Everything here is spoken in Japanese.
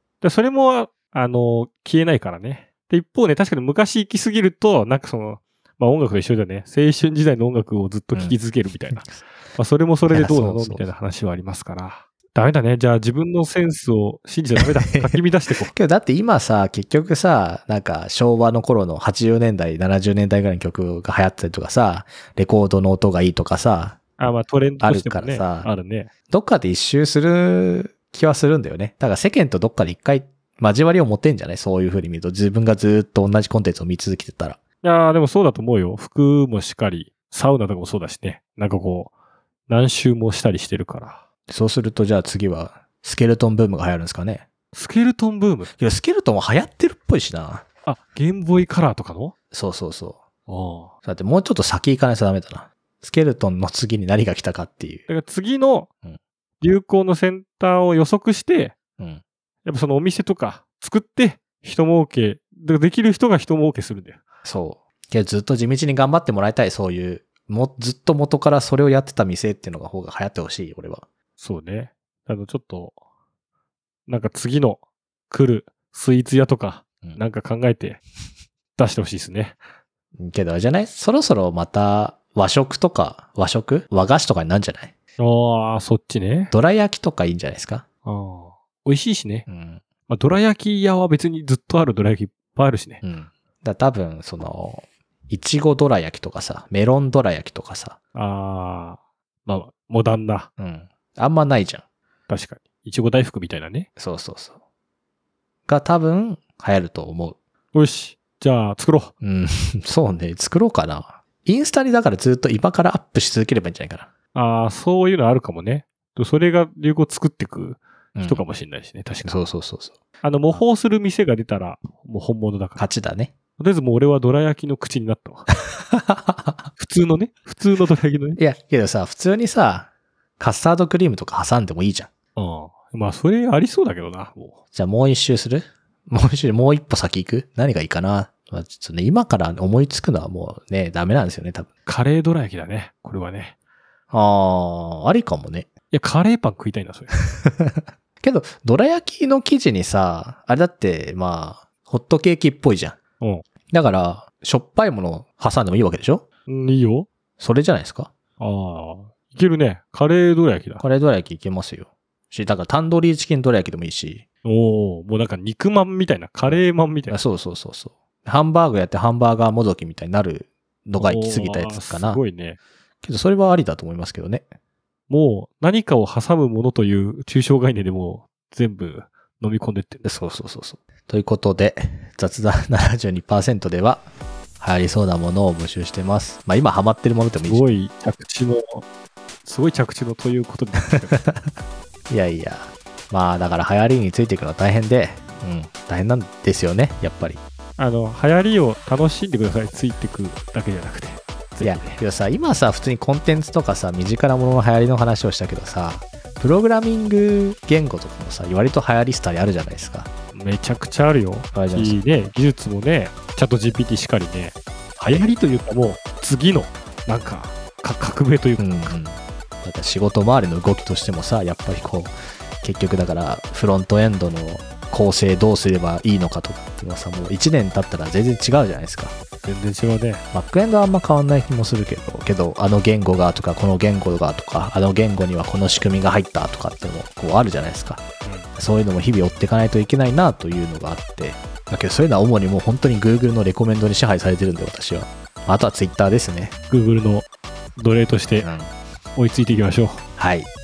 で、それも、あの、消えないからね。で、一方ね、確かに昔行きすぎると、なんかその、まあ音楽と一緒だよね。青春時代の音楽をずっと聴き続けるみたいな。まあそれもそれでどう ないやのそうそうみたいな話はありますから。ダメだね。じゃあ自分のセンスを信じちゃ ダメだ。かき乱してこう。けどだって今さ、結局さ、なんか昭和の頃の80年代、70年代ぐらいの曲が流行ってたりとかさ、レコードの音がいいとかさ、あ、まあトレンドとしてもあるね。からさあるね。どっかで一周する気はするんだよね。だから世間とどっかで一回交わりを持てんじゃないそういう風に見ると、自分がずっと同じコンテンツを見続けてたら。いやーでもそうだと思うよ。服もしっかり、サウナとかもそうだしね。なんかこう、何周もしたりしてるから。そうするとじゃあ次は、スケルトンブームが流行るんですかね。スケルトンブーム。いや、スケルトンも流行ってるっぽいしな。あ、ゲームボーイカラーとかのそうそうそう。ああ。だってもうちょっと先行かないとダメだな。スケルトンの次に何が来たかっていうだ。から次のうん流行のセンターを予測して、うん。やっぱそのお店とか作って、人儲け、でできる人が人儲けするんだよ。そう。けどずっと地道に頑張ってもらいたい、そういう。も、ずっと元からそれをやってた店っていうのが方が流行ってほしい、俺は。そうね。あの、ちょっと、なんか次の来るスイーツ屋とか、うんなんか考えて出してほしいですね。けどあれじゃないそろそろまた和食とか、和食和菓子とかになるんじゃないああ、そっちね。どら焼きとかいいんじゃないですかあー美味しいしね。うん。まあ、どら焼き屋は別にずっとあるどら焼きいっぱいあるしね。うん。だから多分、その、いちごどら焼きとかさ、メロンどら焼きとかさ、ああ、まあ、モダンな。うん。あんまないじゃん。確かに。いちご大福みたいなね。そうそうそう。が多分、流行ると思う。よし。じゃあ、作ろう。うん、 そうね。作ろうかな。インスタにだからずっと今からアップし続ければいいんじゃないかああ、そういうのあるかもね。それが流行作っていくな。人かも。もしれないしね、確かに。そうそうそうそう。あの、模倣する店が出たら、もう本物だから。勝ちだね。とりあえずもう俺はどら焼きの口になったわ。普通のね、普通のどら焼きのね。 いや、けどさ、普通にさ、カスタードクリームとか挟んでもいいじゃん。うん。まあ、それありそうだけどな、もじゃあもう一周するもう一周、もう一歩先行く何がいいかな、まあ、ちょっとね、今から思いつくのはもうね、ダメなんですよね、多分う。。カレーどら焼きだね、これはね。あー、ありかもね。いや、カレーパン食いたいな、それ。けど、どら焼きの生地にさ、あれだって、まあ、ホットケーキっぽいじゃん。うんだから、しょっぱいものを挟んでもいいわけでしょうん、いいよ。それじゃないですかああ。いけるね。カレーどら焼きだ。カレーどら焼きいけますよ。し、だからタンドリーチキンどら焼きでもいいし。おおもうなんか肉まんみたいな、カレーまんみたいあな。そうそうそうそう。ハンバーグやってハンバーガーもどきみたいになるのが行き過ぎたやつかおーなす。ごいね。けど、それはありだと思いますけどね。もう何かを挟むものという抽象概念でもう全部飲み込んでってる。そうそうそうそう。ということで、雑談72%では、流行りそうなものを募集してます。まあ今ハマってるものでもいすいしごい着地の、すごい着地のということで。いやいや。まあだから流行りについていくのは大変で、うん、大変なんですよね、やっぱり。 あの、流行りを楽しんでください。ついてくだけじゃなくて。いや、けどさ、今さ、普通にコンテンツとかさ、身近なものの流行りの話をしたけどさ、プログラミング言語とかもさ、割と流行りスタりあるじゃないですか。めちゃくちゃあるよ。あれじゃないですいいね。技術もね、チャット GPT しかりね。流行りというかもう次の、なんか、か革命というか。か、うん、うん。また仕事周りの動きとしてもさ、やっぱりこう、結局だから、フロントエンドの構成どうすればいいのかとかっていうのはさ、もう1年経ったら全然違うじゃないですか。全然違うね。バックエンドはあんま変わんない気もするけど、けど、あの言語がとか、この言語がとか、あの言語にはこの仕組みが入ったとかっていうのも、こうあるじゃないですか。そういうのも日々追っていかないといけないなというのがあって、だけどそういうのは主にもう本当に Google のレコメンドに支配されてるんで、私は。あとは Twitter ですね。 Google の奴隷として追いついていきましょう。はい。